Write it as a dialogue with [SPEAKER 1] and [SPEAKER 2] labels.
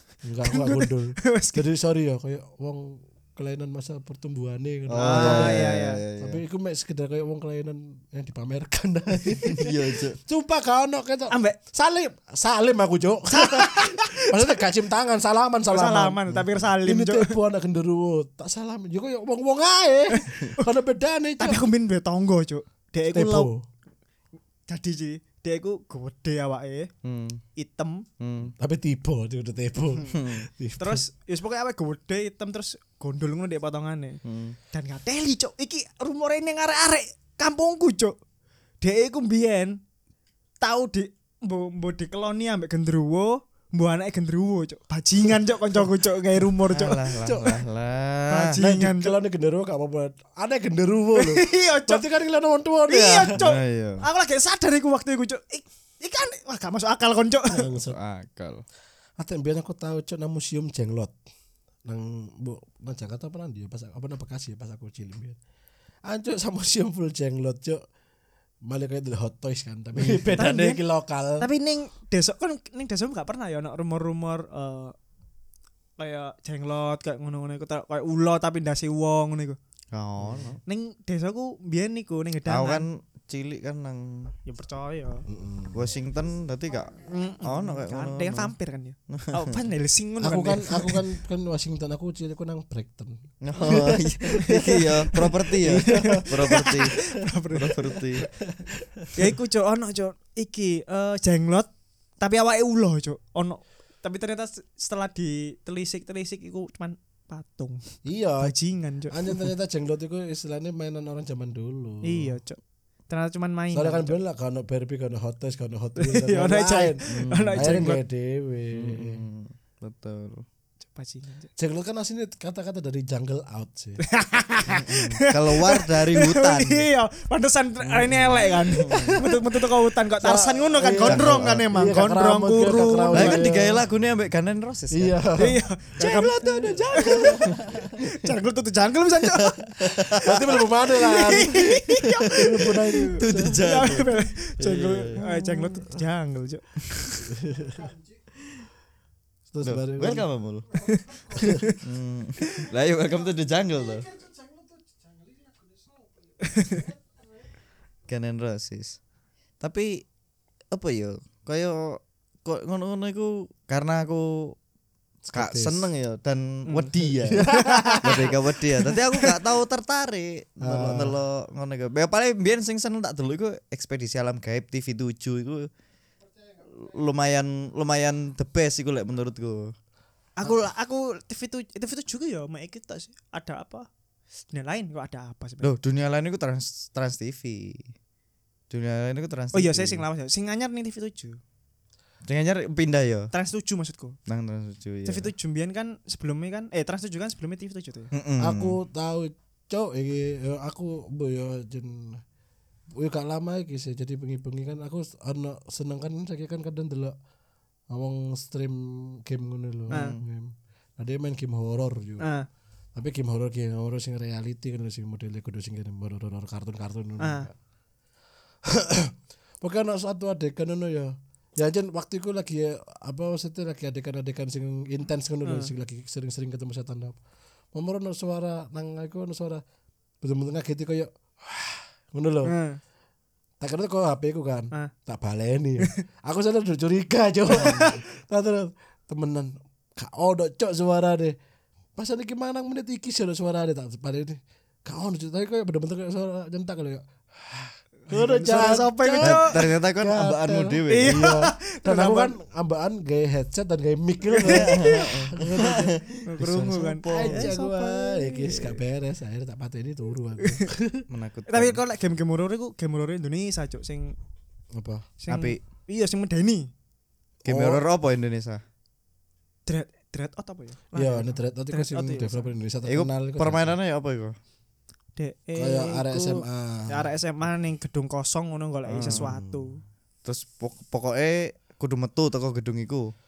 [SPEAKER 1] enggak enggak gondol.
[SPEAKER 2] Wes,
[SPEAKER 1] Jadi sorry ya kayak wong kelainan masa pertumbuhannya kan.
[SPEAKER 2] Ah, iya, iya.
[SPEAKER 1] Tapi iku mek sekedar kayak wong kelainan yang dipamerkan.
[SPEAKER 3] Iya, Cuk.
[SPEAKER 1] Sumpah gak ono ketok.
[SPEAKER 2] Ambek
[SPEAKER 1] Salim, salim aku, Cuk. Maksudnya gak cium tangan, salaman, salaman.
[SPEAKER 2] salaman tapi salim
[SPEAKER 1] Ini
[SPEAKER 2] cuk.
[SPEAKER 1] tipu anak genderuwo, tak salam. Yo koyo wong-wong ae. Ono bedane,
[SPEAKER 2] Tapi
[SPEAKER 1] Cuk.
[SPEAKER 2] aku min be tonggo cuk. Dek iku
[SPEAKER 1] Tepo.
[SPEAKER 2] lau dadi sih. Dek iku gede awake,
[SPEAKER 3] Hmm.
[SPEAKER 2] item,
[SPEAKER 3] Hmm.
[SPEAKER 1] Tapi tipu, Cuk, udah tipu.
[SPEAKER 2] Hmm.
[SPEAKER 1] Tipu.
[SPEAKER 2] terus ya pokoknya awake gede item terus gondol ngono dek potongane.
[SPEAKER 3] Hmm.
[SPEAKER 2] Dan gak teli cuk. Iki rumore ning arek-arek kampungku cuk. Dek iku mbiyen tau di mbo mbo dikeloni ambek gendruwo, mbo anake gendruwo cuk. Bajingan cuk kancaku cuk gawe rumor cuk.
[SPEAKER 3] Alah, lah, lah, lah.
[SPEAKER 2] Bajingan cuk.
[SPEAKER 1] Kalau nih genderuwo gak apa-apa. Ada genderuwo lho.
[SPEAKER 2] Iya cuk.
[SPEAKER 1] Berarti kan kelihatan orang tua dia.
[SPEAKER 2] Iya cuk.
[SPEAKER 3] Ayo.
[SPEAKER 2] Aku lagi sadar iku waktu iku cuk. Ik- Ikan wah gak masuk akal kon cuk.
[SPEAKER 1] Bangsat.
[SPEAKER 3] Akal.
[SPEAKER 1] Ate mbiyen aku tahu cok nang museum jenglot. Nang bu nang Jakarta apa nang dia pas apa nang Bekasi ya, pas aku cilik mbiyen. Ancuk sama museum full jenglot cok. Malah kayak dulu hot toys kan tapi bedanya
[SPEAKER 2] Tapi-
[SPEAKER 1] iki lokal.
[SPEAKER 2] Tapi ning desa kan ning desa gak pernah ya ana rumor-rumor eh kayak jenglot kayak ngono-ngono iku ta- kayak ulo tapi ndase wong ngono iku.
[SPEAKER 3] Oh, no.
[SPEAKER 2] Ning desaku biyen niku ning
[SPEAKER 3] Aku
[SPEAKER 2] gedangan.
[SPEAKER 3] kan cilik kan nang
[SPEAKER 2] Ya percaya.
[SPEAKER 3] Washington berarti gak ono kayak
[SPEAKER 2] Kan
[SPEAKER 3] ngono.
[SPEAKER 2] dia kan vampir kan ya. Oh, Van Helsing ngono
[SPEAKER 1] aku
[SPEAKER 2] kan.
[SPEAKER 1] kan aku kan kan Washington aku cilik aku nang Brighton.
[SPEAKER 3] Oh, iya. Iki ya properti ya. Properti. Properti.
[SPEAKER 2] dia. Ya iku cok ono cok iki eh jenglot tapi awake ulo cok ono. Tapi ternyata se- setelah ditelisik-telisik iku cuman patung.
[SPEAKER 1] Iya.
[SPEAKER 2] Bajingan cok.
[SPEAKER 1] Anjir ternyata jenglot itu istilahnya mainan orang zaman dulu.
[SPEAKER 2] Iya cok. Ternyata cuman main.
[SPEAKER 1] Soalnya kan bilang lah kalau Barbie kalau hot toys kalau hot wheels
[SPEAKER 2] Iya, ono jeng- ono jenglot.
[SPEAKER 1] jenglot dewe.
[SPEAKER 3] Hmm, Betul.
[SPEAKER 2] Bajingan cok.
[SPEAKER 1] Jenglot kan aslinya kata-kata dari jungle out sih.
[SPEAKER 3] Keluar dari hutan.
[SPEAKER 2] iya, pantesan ini elek kan. Metu-metu toko hutan kok Tarsan ngono kan
[SPEAKER 1] Hmm. Iya.
[SPEAKER 2] gondrong kan emang,
[SPEAKER 1] Iya,
[SPEAKER 2] gondrong
[SPEAKER 1] kekeramut,
[SPEAKER 2] kurung.
[SPEAKER 1] kekeramut.
[SPEAKER 3] Lah kan
[SPEAKER 1] Iya.
[SPEAKER 3] digawe lagune ambek Guns N' Roses kan?
[SPEAKER 1] Iya.
[SPEAKER 2] Iya, jungle tuh ada jungle. jungle tuh jungle bisa cok.
[SPEAKER 1] Berarti belum ada lah. Belum ada Iya, itu.
[SPEAKER 3] Itu the jungle.
[SPEAKER 2] Jungle, eh, jungle tuh jungle cok.
[SPEAKER 1] Terus
[SPEAKER 3] Loh,
[SPEAKER 1] baru
[SPEAKER 3] Welcome mulu. Hmm. Lah yuk welcome to the jungle tuh. Guns N' Roses. Tapi apa ya? Kayak kok ngono-ngono iku karena aku gak
[SPEAKER 1] Skeptis.
[SPEAKER 3] seneng ya dan wedi ya. Lebih ke wedi ya. Tapi aku gak tahu tertarik ndelok-ndelok ngono iku. Ya paling biyen sing seneng tak delok iku ekspedisi alam gaib TV7 iku lumayan lumayan the best iku lek menurutku.
[SPEAKER 2] Aku aku TV itu TV itu juga ya, mak kita sih. Ada apa? Dunia lain kok ada apa sih?
[SPEAKER 3] Loh, dunia lain itu trans trans TV. Dunia lain itu trans.
[SPEAKER 2] Oh iya,
[SPEAKER 3] TV.
[SPEAKER 2] saya sing lawas ya. Sing anyar nih TV 7.
[SPEAKER 3] Dengan nyari pindah ya.
[SPEAKER 2] Trans 7 maksudku.
[SPEAKER 3] Nang trans tujuh. ya.
[SPEAKER 1] Iya.
[SPEAKER 2] TV 7 mbiyen kan sebelumnya kan eh Trans 7 kan sebelumnya TV 7 tuh. ya.
[SPEAKER 3] Mm-mm.
[SPEAKER 1] aku tahu cok iki eh, aku bu yo jen Wih gak lama iki sih jadi bengi-bengi kan aku s- ono seneng kan saya kan kadang delok ngomong stream game ngono lho. Game. Nah dia main game horor juga.
[SPEAKER 2] Ah,
[SPEAKER 1] Tapi game horor game horor sing reality kan sing modelnya kudu sing game horor horor kartun-kartun ngono.
[SPEAKER 2] Ah.
[SPEAKER 1] Pokoknya ono suatu adegan ngono ya. Ya jen waktu itu lagi ya, apa maksudnya lagi adegan-adegan sing intens ngono lho sing lagi sering-sering ketemu setan tanda. Momor ono suara nang aku ono suara betul-betul ngageti koyo ngono lho.
[SPEAKER 2] ah.
[SPEAKER 1] Tak kira kok HP ku kan.
[SPEAKER 2] Ah. Iya.
[SPEAKER 1] Tak baleni. aku sadar udah curiga, Cok. tak terus temenan gak ono cok suara deh. Pas ada gimana menit iki sih ada suara deh tak baleni. Gak ono cok, tapi kayak bener-bener kayak suara jentak kali ya.
[SPEAKER 2] Suara
[SPEAKER 1] Udah jangan
[SPEAKER 2] Iya. sampai
[SPEAKER 1] Cok.
[SPEAKER 2] gitu.
[SPEAKER 3] Nah, ternyata kan
[SPEAKER 1] Gatel.
[SPEAKER 3] ambaanmu dhewe.
[SPEAKER 2] Iya.
[SPEAKER 1] Iya. Dan aku kan ambaan gaya headset dan gaya mic gitu.
[SPEAKER 2] Iya. Kerungu kan.
[SPEAKER 1] Aja
[SPEAKER 2] Eh,
[SPEAKER 1] gua,
[SPEAKER 2] sopo?
[SPEAKER 1] ya guys gak beres. Akhirnya tak pateni turu
[SPEAKER 3] kan
[SPEAKER 1] aku.
[SPEAKER 3] Menakutkan.
[SPEAKER 2] Tapi kalau game game horor iku game horor Indonesia cuk sing
[SPEAKER 1] Apa?
[SPEAKER 2] sing
[SPEAKER 3] Apik.
[SPEAKER 2] Iya sing medeni.
[SPEAKER 3] game
[SPEAKER 1] Oh.
[SPEAKER 3] horror apa Indonesia?
[SPEAKER 2] Dread Dread Out apa ya? Nah,
[SPEAKER 1] Ya, ini dread nanti
[SPEAKER 2] Dread
[SPEAKER 1] kasih
[SPEAKER 2] Out, iya.
[SPEAKER 1] developer Indonesia
[SPEAKER 3] Iku
[SPEAKER 1] terkenal. iku
[SPEAKER 3] permainannya ya apa iku?
[SPEAKER 2] Dek.
[SPEAKER 1] kayak area
[SPEAKER 2] iku-
[SPEAKER 1] SMA.
[SPEAKER 2] E Ya, Arek SMA ning gedung
[SPEAKER 1] Hmm.
[SPEAKER 2] kosong ngono golek sesuatu.
[SPEAKER 3] Terus pok pokoknya kudu metu teko gedung iku.